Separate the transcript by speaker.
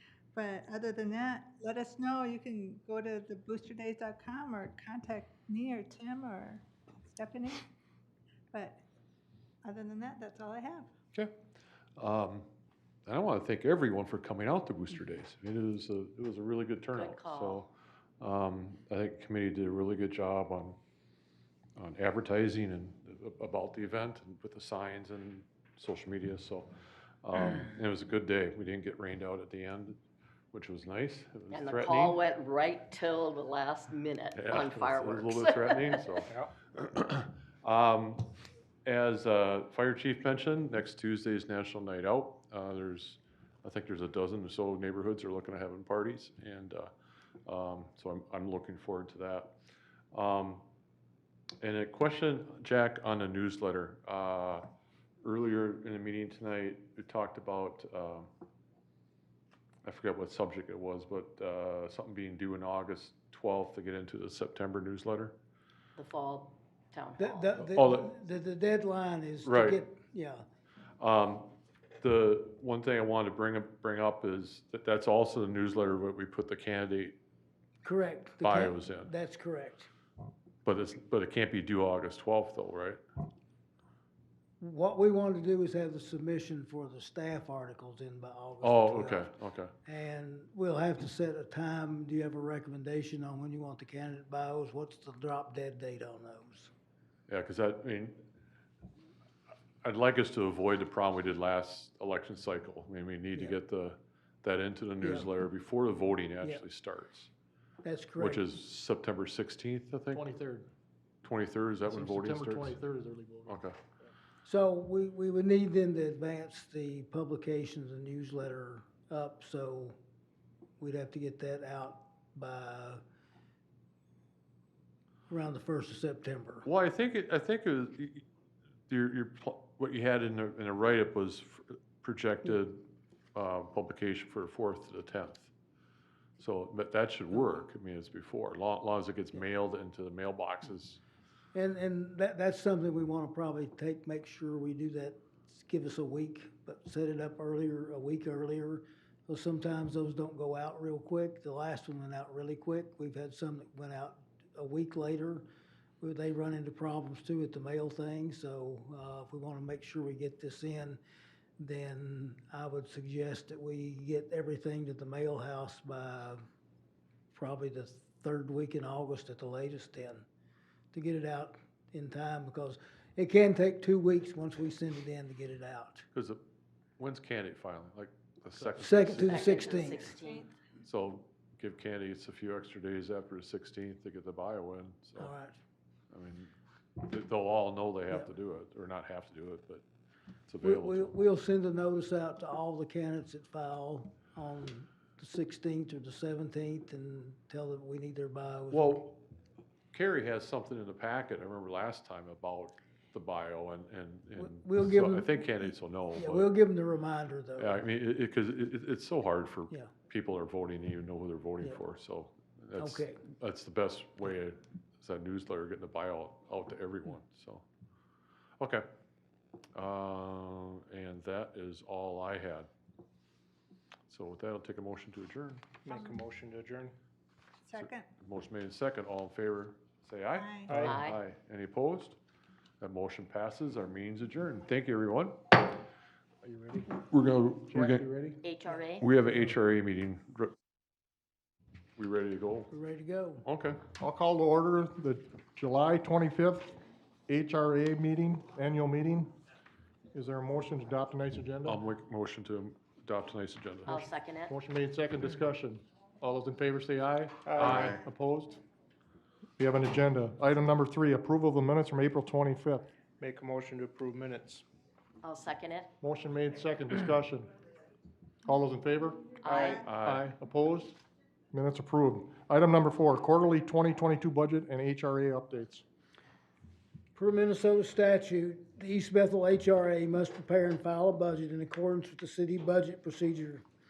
Speaker 1: But other than that, let us know, you can go to the boosterdays.com or contact me or Tim or Stephanie. But other than that, that's all I have.
Speaker 2: Okay. Um, And I want to thank everyone for coming out to Booster Days. It was a, it was a really good turnout.
Speaker 3: call.
Speaker 2: So um, I think the committee did a really good job on, on advertising and a- about the event and with the signs and social media, so. um, It was a good day. We didn't get rained out at the end, which was nice. It was
Speaker 3: And the
Speaker 2: threatening.
Speaker 3: call went right till the last minute
Speaker 2: Yeah, it was-
Speaker 3: on
Speaker 2: it was
Speaker 3: fireworks.
Speaker 2: A little bit threatening, so. Um, As uh, Fire Chief mentioned, next Tuesday is National Night Out. Uh, There's, I think there's a dozen or so neighborhoods are looking at having parties, and uh, um, so I'm, I'm looking forward to that. Um, And a question, Jack, on the newsletter. Uh, Earlier in the meeting tonight, we talked about, um, I forget what subject it was, but uh, something being due in August 12th to get into the September newsletter.
Speaker 3: The fall town
Speaker 4: The,
Speaker 3: hall.
Speaker 2: Oh, all
Speaker 4: the,
Speaker 2: that-
Speaker 4: the, the deadline is to
Speaker 2: Right.
Speaker 4: get, yeah,
Speaker 2: Um, The one thing I wanted to bring up, bring up is that that's also the newsletter where we put the candidate
Speaker 4: correct. The ca-
Speaker 2: bios in.
Speaker 4: That's correct.
Speaker 2: But it's, but it can't be due August 12th though, right?
Speaker 4: What we want to do is have the submission for the staff articles in by August.
Speaker 2: Oh,
Speaker 4: 12th.
Speaker 2: okay, okay.
Speaker 4: And we'll have to set a time. Do you have a recommendation on when you want the candidate bios? What's the drop dead date on those?
Speaker 2: Yeah, because I mean, I'd like us to avoid the problem we did last election cycle. I mean, we need to
Speaker 4: Yeah.
Speaker 2: get the, that into the newsletter before the voting actually starts.
Speaker 4: That's
Speaker 2: Which
Speaker 4: correct.
Speaker 2: is September 16th, I think?
Speaker 5: Twenty-third.
Speaker 2: 23rd, is that when voting starts? Oh.
Speaker 5: September twenty-third is early voting.
Speaker 2: Okay,
Speaker 4: So we, we would need them to advance the publications and newsletter up, so we'd have to get that out by around the first of September.
Speaker 2: well, I think, it- I think it was, y- y- your, your, pl- what you had in the, in the write-up was f- projected uh, publication for the 4th to the 10th. So, but that should work, I mean, it's before, long, long as it gets mailed into the mailboxes.
Speaker 4: And, and that, that's something we wanna probably take, make sure we do that, give us a week, but set it up earlier, a week earlier. Because sometimes those don't go out real quick. The last one went out really quick. We've had some that went out a week later. where They run into problems too with the mail thing, so, uh, if we wanna make sure we get this in, then I would suggest that we get everything to the mail house by probably the third week in August at the latest then to get it out in time because it can take two weeks once we send it in to get it out.
Speaker 2: Because the, when's candidate filing, like the second? to the
Speaker 4: Second to the
Speaker 2: sixth?
Speaker 3: Second to
Speaker 4: 16th.
Speaker 3: 16th.
Speaker 2: So give candidates a few extra days after the 16th to get the bio in, so,
Speaker 4: All right.
Speaker 2: I mean, they- they'll all know they have to
Speaker 4: Yeah.
Speaker 2: do it, or not have to do it, but it's
Speaker 4: We,
Speaker 2: available. to
Speaker 4: we,
Speaker 2: them.
Speaker 4: we'll send a notice out to all the candidates that file on the sixteenth or the seventeenth and tell them we need their bios.
Speaker 2: Well, Carrie has something in the packet, I remember last time about the bio and, and, and.
Speaker 4: we'll
Speaker 2: so
Speaker 4: give
Speaker 2: I
Speaker 4: 'em-
Speaker 2: think candidates will know,
Speaker 4: Yeah, we'll
Speaker 2: but,
Speaker 4: give them the reminder
Speaker 2: yeah,
Speaker 4: though.
Speaker 2: I mean, it, it, cause it, it- it's so hard for
Speaker 4: Yeah.
Speaker 2: people that are voting, to even know who they're voting
Speaker 4: Yeah.
Speaker 2: for, so. that's-
Speaker 4: Okay.
Speaker 2: That's the best way, is that newsletter, getting the bio out, out to everyone, so. Okay. Uh, and that is all I had. So with that, I'll take a motion to adjourn.
Speaker 5: Make a motion to adjourn.
Speaker 1: Second.
Speaker 2: Motion made in second, all in favor, say aye.
Speaker 1: Aye.
Speaker 5: Aye.
Speaker 3: Aye.
Speaker 2: Any opposed? That motion passes, our meeting's adjourned. Thank you, everyone.
Speaker 5: Are you ready?
Speaker 2: We're gonna, we're
Speaker 5: Jack,
Speaker 2: gonna,
Speaker 5: you ready?
Speaker 3: HRA.
Speaker 2: we have an HRA meeting. Dr- We ready to go?
Speaker 4: We're ready to go.
Speaker 2: Okay.
Speaker 6: I'll call to order the July 25th HRA meeting, annual meeting. Is there a motion to adopt tonight's
Speaker 2: I'll
Speaker 6: agenda?
Speaker 2: make a motion to adopt tonight's agenda.
Speaker 3: I'll second it.
Speaker 6: Motion made, second discussion. All those in favor say aye.
Speaker 2: Aye.
Speaker 6: Opposed? We have an agenda. Item number three, approval of the minutes from April 25th.
Speaker 5: Make a motion to approve minutes.
Speaker 3: I'll second it.
Speaker 6: Motion made, second discussion. All those in favor?
Speaker 3: Aye.
Speaker 2: Aye.
Speaker 6: Opposed? Minutes approved. Item number four, quarterly 2022 budget and HRA updates.
Speaker 4: Per Minnesota statute, the East Bethel HRA must prepare and file a budget in accordance with the city budget procedure.